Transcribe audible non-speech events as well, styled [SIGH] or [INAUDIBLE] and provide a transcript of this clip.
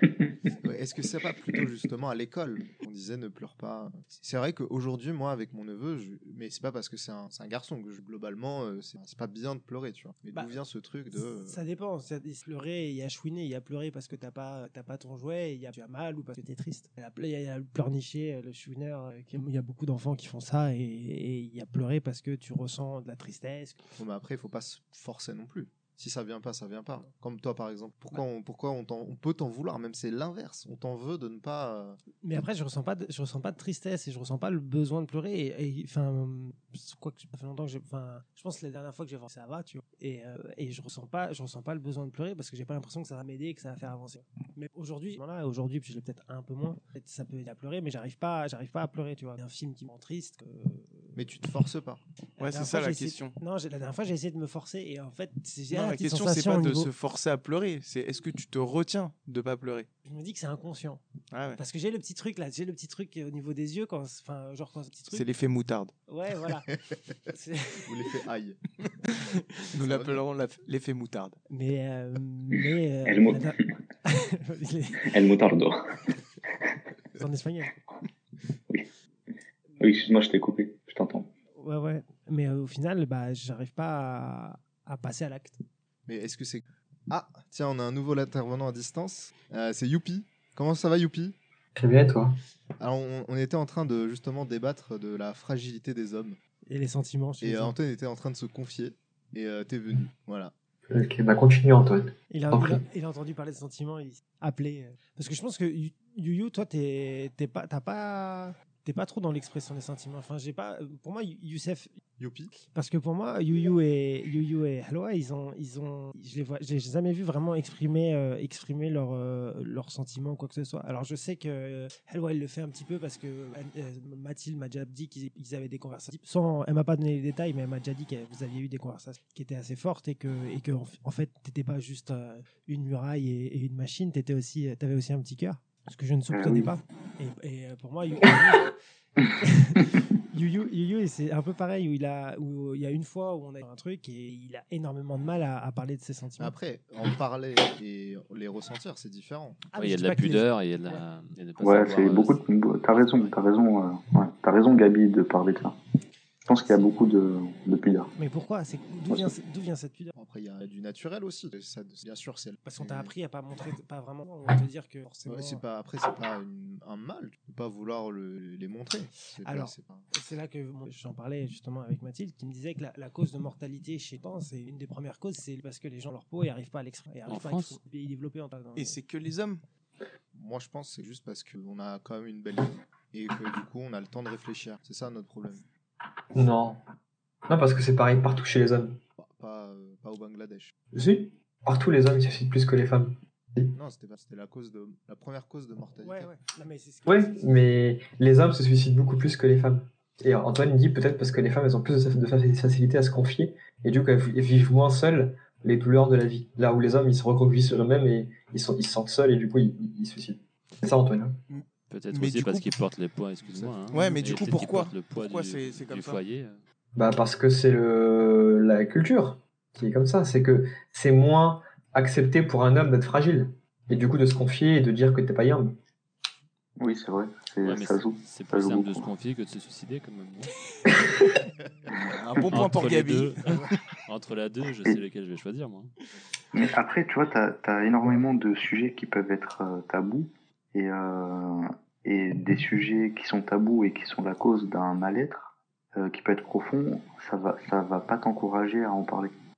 Ouais, Est-ce que c'est pas plutôt justement à l'école qu'on disait ne pleure pas C'est vrai qu'aujourd'hui, moi, avec mon neveu, je... mais c'est pas parce que c'est un, c'est un garçon que je- globalement, euh, c'est c'est pas bien de pleurer, tu vois. Mais Bah, d'où vient ce truc de. euh. Ça dépend. ça- Il y a pleurer, il y a chouiner, il y a pleurer parce que t'as pas, t'as pas ton jouet, il y a tu as mal ou parce que t'es triste. Il y a ple- il y a, il y a le pleurnicher, euh, le chouineur. euh, qui- Il y a beaucoup d'enfants qui font ça et, et il y a pleurer parce que tu ressens de la tristesse. Bon, oh, mais après, il faut pas se forcer non plus. Si ça vient pas, ça vient pas. Comme toi, par exemple. Pourquoi on, pourquoi on, t'en- on peut t'en vouloir Même c'est l'inverse. On t'en veut de ne pas. euh, Mais après, je ressens pas, de, je ressens pas de tristesse et je ressens pas le besoin de pleurer. Et- et- Enfin, quoi que ça fait longtemps que j'ai, enfin, je pense que la dernière fois que j'ai vraiment ça va, tu vois. Et, euh, et je ressens pas, je ressens pas le besoin de pleurer parce que j'ai pas l'impression que ça va m'aider, que ça va faire avancer. Mais aujourd'hui, voilà, aujourd'hui, puis je l'ai peut-être un peu moins. peut-être Ça peut aider à pleurer, mais j'arrive pas, j'arrive pas à pleurer, tu vois. Il y a un film qui me rend triste. que- Mais tu te forces pas. Ouais, dernière c'est fois, ça la j'ai essayé- question. Non, j'ai- la dernière fois, j'ai essayé de me forcer et en fait, c'est j'ai Non, la la petite question, c'est pas sensation au de niveau- se forcer à pleurer. C'est est-ce que tu te retiens de pas pleurer Je me dis que c'est inconscient Ah ouais. parce que j'ai le petit truc là, j'ai le petit truc au niveau des yeux quand, enfin, genre quand ce petit truc. C'est l'effet moutarde. Ouais, voilà. C'est- Ou l'effet aïe. Nous Ça va l'appellerons la- l'effet moutarde. Mais, euh, mais euh, Elle monte. la- [LAUGHS] [LAUGHS] Il est- El Motardo. c'est en espagnol. Oui, excuse-moi, je t'ai coupé, je t'entends. Ouais, ouais. Mais euh, au final, bah, j'arrive pas à, à passer à l'acte. Mais est-ce que c'est. Ah, tiens, on a un nouveau intervenant à distance. Euh, c'est Youpi. Comment ça va, Youpi Très bien, et toi Alors, on, on était en train de justement débattre de la fragilité des hommes. Et les sentiments. chez Et les euh, hommes. Antoine était en train de se confier. Et euh, t'es venu. Voilà. Ok, bah continue Antoine. il, a, en il, a, prie. il a entendu parler de sentiments, il s'est appelé. euh. Parce que je pense que Yu- Yu-Yu, toi, t'es t'es pas, t'as pas, t'es pas trop dans l'expression des sentiments. Enfin, j'ai pas. Pour moi, Yu- Youssef, Youpi. Parce que pour moi, Yu-Yu et, Yu-Yu et Halwa, ils ont, ils ont, je les vois, je les ai jamais vu vraiment exprimer, euh, exprimer leurs euh, leurs sentiments ou quoi que ce soit. Alors je sais que euh, Halwa, il le fait un petit peu parce que euh, Mathilde m'a déjà dit qu'ils ils avaient des conversations. Sans, elle m'a pas donné les détails, mais elle m'a déjà dit que vous aviez eu des conversations qui étaient assez fortes et que, et que en, f- en fait, t'étais pas juste euh, une muraille et, et une machine, t'étais aussi, t'avais aussi un petit cœur. Ce que je ne soupçonnais oui. pas. Et, et, euh, pour moi, Yu- Yu-Yu, Yu-Yu, et c'est un peu pareil où il a, où il y a une fois où on a un truc et il a énormément de mal à, à parler de ses sentiments. Après, en parler et les ressentir, c'est différent. Ah, Ouais, mais Il y a je dis de pas la qu'il est- pudeur, il y a de la. il y a de pas Ouais, savoir, c'est euh, beaucoup. De... T'as raison, t'as raison, euh, ouais, t'as raison, Gabi, de parler de ça. pense qu'il y a beaucoup de, de pudeur. Mais pourquoi C'est d'où vient, d'où vient cette pudeur Bon, Après, il y a du naturel aussi. Ça, bien sûr, c'est. Parce qu'on Euh, t'a appris à pas montrer, pas vraiment, on va te dire que forcément. Ouais, c'est pas, après, c'est pas une- un mal. Tu peux pas vouloir le- les montrer. C'est pas- Alors, c'est pas, Et euh, C'est là que mon- j'en parlais justement avec Mathilde, qui me disait que la, la cause de mortalité chez les gens, c'est une des premières causes, c'est parce que les gens leur peau ils arrivent pas à l'exprimer, ils arrivent En pas France à exprimer- pays développés en dans- Et c'est que les hommes. Moi, je pense que c'est juste parce qu'on a quand même une belle vie et que du coup, on a le temps de réfléchir. C'est ça notre problème. Non. Non, parce que c'est pareil partout chez les hommes. Pas, pas, euh, pas au Bangladesh. Si Partout les hommes, ils s'affichent plus que les femmes. Non, c'était pas- c'était la, cause de, la première cause de mortalité. Ouais, ouais. Non, mais c'est ce que- Ouais, mais les hommes se suicident beaucoup plus que les femmes. Et Antoine dit peut-être parce que les femmes, elles ont plus de fa- de facilité à se confier, et du coup, elles vi- vivent moins seules les douleurs de la vie. Là où les hommes, ils se recroquevillent sur eux-mêmes et ils, sont, ils se sentent seuls, et du coup, ils, ils- ils se suicident. C'est ça, Antoine. hein. Peut-être Mais aussi du parce coup- qu'ils portent les poids, excuse-moi. hein. Ouais, mais du Et coup, peut-être qu'ils pourquoi portent le poids Pourquoi du, c'est- c'est comme du ça foyer. euh. Bah parce que c'est le la culture qui est comme ça, c'est que c'est moins accepté pour un homme d'être fragile et du coup de se confier et de dire que t'es pas homme. Oui, c'est vrai. C'est- Ouais, mais ça c'est joue. c'est Ça plus joue simple de se beaucoup. confier que de se suicider, quand même. Un bon point Entre pour les Gabi. deux- Entre la deux, je sais lequel je vais choisir, moi. Mais après, tu vois, t'as as énormément de sujets qui peuvent être euh, tabous et, euh, et des sujets qui sont tabous et qui sont la cause d'un mal-être euh, qui peut être profond, ça va, ça va pas t'encourager à en parler.